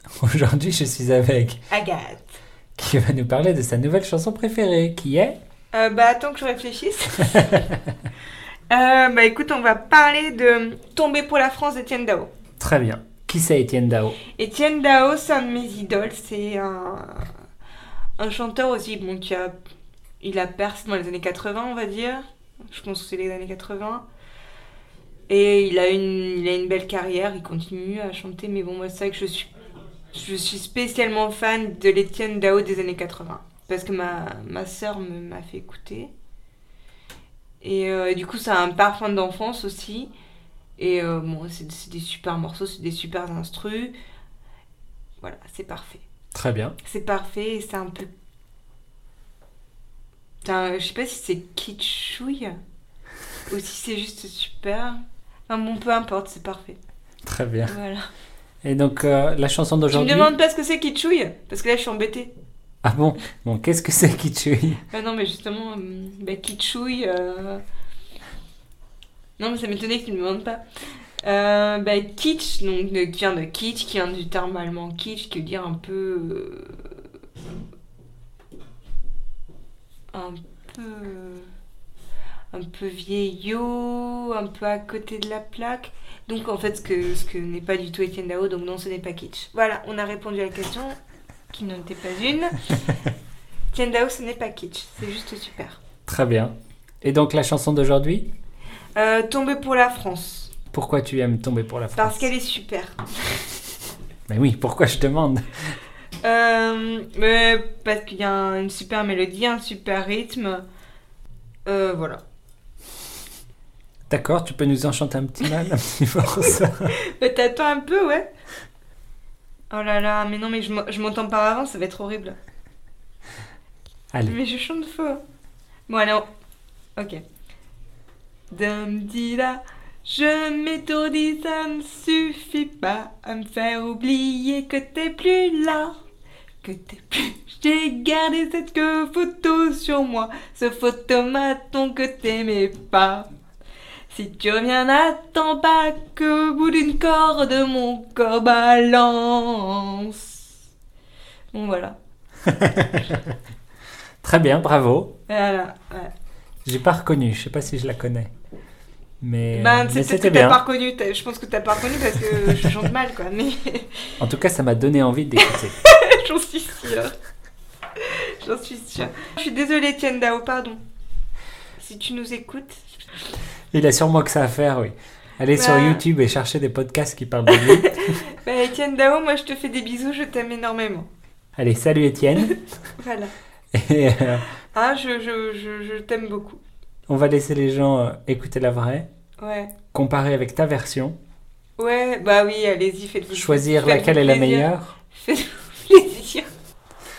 Aujourd'hui, je suis avec Agathe. qui va nous parler de sa nouvelle chanson préférée qui est Euh, bah attends que je réfléchisse. Euh, bah écoute, on va parler de Tomber pour la France d'Étienne Dao. Très bien. Qui c'est Étienne Dao Étienne Dao, c'est un de mes idoles, c'est un, un chanteur aussi bon, qui a, il a percé dans les années 80, on va dire. Je pense que c'est les années 80. Et il a une, il a une belle carrière, il continue à chanter, mais bon, moi, c'est vrai que je suis, je suis spécialement fan de l'Étienne Dao des années 80. Parce que ma, ma sœur me- m'a fait écouter. Et euh, du coup, ça a un parfum d'enfance aussi. Et euh, bon, c'est c'est des super morceaux, c'est des super instrus. Voilà, c'est parfait. Très bien. C'est parfait et c'est un peu. Putain, je sais pas si c'est kitschouille ou si c'est juste super. Enfin bon, peu importe, c'est parfait. Très bien. Voilà. Et donc, euh, la chanson Tu me d'aujourd'hui. demandes pas ce que c'est kitschouille Parce que là, je suis embêtée. Ah bon Bon, qu'est-ce que c'est qui tue Bah non, mais justement, euh, bah, kitschouille. euh, Non, mais ça m'étonnait que tu ne me demandes pas. Euh, bah, kitsch, donc, de- qui vient de kitsch, qui vient du terme allemand kitsch, qui veut dire un peu. euh, Un peu. Un peu vieillot, un peu à côté de la plaque. Donc, en fait, ce que, ce que n'est pas du tout Étienne Dao, donc non, ce n'est pas kitsch. Voilà, on a répondu à la question, qui n'en était pas une. Étienne Dao, ce n'est pas kitsch, c'est juste super. Très bien. Et donc, la chanson d'aujourd'hui Euh, tomber pour la France, Pourquoi tu aimes tomber pour la France parce qu'elle est super. Mais oui, pourquoi je demande Euh, mais parce qu'il y a un- une super mélodie, un super rythme. Euh, voilà. D'accord, tu peux nous en chanter un petit mal, un petit morceau Mais t'attends un peu, ouais. Oh là là, mais non, mais je m'en- je m'entends par avant, ça va être horrible. Allez. Mais je chante faux. Bon, allez, on- Ok. Dum di da, je m'étourdis, ça ne suffit pas à me faire oublier que t'es plus là. Que t'es plus. J'ai gardé cette que photo sur moi, ce photomaton que t'aimais pas. Si tu reviens, n'attends pas que au bout d'une corde, mon corps balance. Bon, voilà. Très bien, bravo. Voilà, voilà. J'ai pas reconnu, je sais pas si je la connais. Mais, Ben, euh, mais c'est peut-être que c'était t'as bien. pas reconnu. t'as- Je pense que t'as pas reconnu parce que je chante mal, quoi. Mais En tout cas, ça m'a donné envie d'écouter. j'en suis sûre. J'en suis sûre. Je suis désolée, Etienne Dao, pardon. Si tu nous écoutes. Il a sûrement que ça à faire, oui. Allez sur Bah. YouTube et cherchez des podcasts qui parlent de lui. Bah, Etienne Dao, moi je te fais des bisous, je t'aime énormément. Allez, salut Étienne. Voilà. Et euh, Ah, je, je, je, je t'aime beaucoup. on va laisser les gens euh, écouter la vraie, Ouais. comparer avec ta version, Ouais, bah oui, allez-y, faites-vous choisir faites-vous laquelle est la plaisir. meilleure. Faites-vous plaisir.